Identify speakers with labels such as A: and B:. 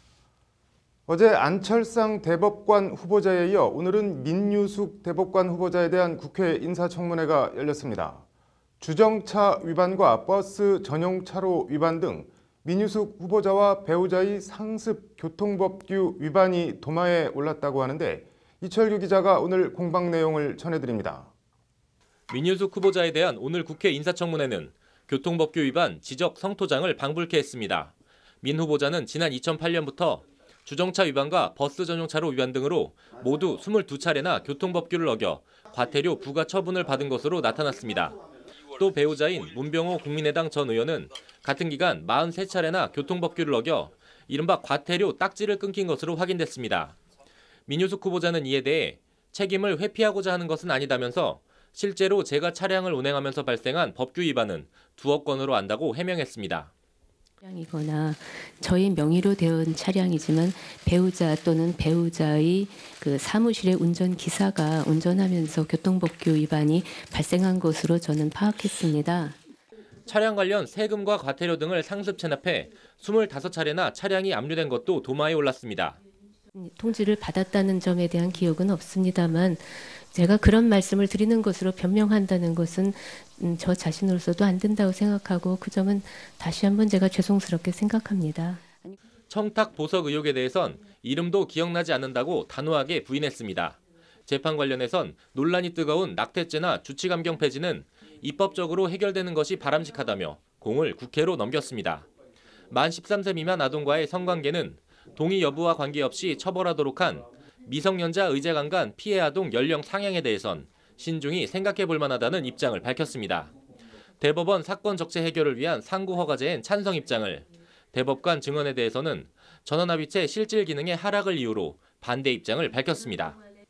A: 어제 안철상 대법관 후보자에 이어 오늘은 민유숙 대법관 후보자에 대한 국회 인사청문회가 열렸습니다. 주정차 위반과 버스 전용 차로 위반 등 민유숙 후보자와 배우자의 상습 교통법규 위반이 도마에 올랐다고 하는데 이철규 기자가 오늘 공방 내용을 전해드립니다.
B: 민유숙 후보자에 대한 오늘 국회 인사청문회는 교통법규 위반 지적 성토장을 방불케 했습니다. 민 후보자는 지난 2008년부터 주정차 위반과 버스 전용차로 위반 등으로 모두 22차례나 교통법규를 어겨 과태료 부과 처분을 받은 것으로 나타났습니다. 또 배우자인 문병호 국민의당 전 의원은 같은 기간 43차례나 교통법규를 어겨 이른바 과태료 딱지를 끊긴 것으로 확인됐습니다. 민유숙 후보자는 이에 대해 책임을 회피하고자 하는 것은 아니다면서 실제로 제가 차량을 운행하면서 발생한 법규 위반은 두억 건으로 안다고 해명했습니다.
C: 차량이거나 저희 명의로 되어 차량이지만 배우자 또는 배우자의 그 사무실의 운전 기사가 운전하면서 교통법규 위반이 발생한 것으로 저는 파악했습니다.
B: 차량 관련 세금과 과태료 등을 상습 체납해 25차례나 차량이 압류된 것도 도마에 올랐습니다.
C: 통지를 받았다는 점에 대한 기억은 없습니다만 제가 그런 말씀을 드리는 것으로 변명한다는 것은 음, 저 자신으로서도 안 된다고 생각하고 그 점은 다시 한번 제가 죄송스럽게 생각합니다.
B: 청탁 보석 의혹에 대해선 이름도 기억나지 않는다고 단호하게 부인했습니다. 재판 관련해선 논란이 뜨거운 낙태죄나 주치감경 폐지는 입법적으로 해결되는 것이 바람직하다며 공을 국회로 넘겼습니다. 만 13세 미만 아동과의 성관계는 동의 여부와 관계없이 처벌하도록 한 미성년자 의제강 간 피해 아동 연령 상향에 대해선 신중히 생각해 볼 만하다는 입장을 밝혔습니다. 대법원 사건 적재 해결을 위한 상고 허가제엔 찬성 입장을, 대법관 증언에 대해서는 전원합의체 실질 기능의 하락을 이유로 반대 입장을 밝혔습니다.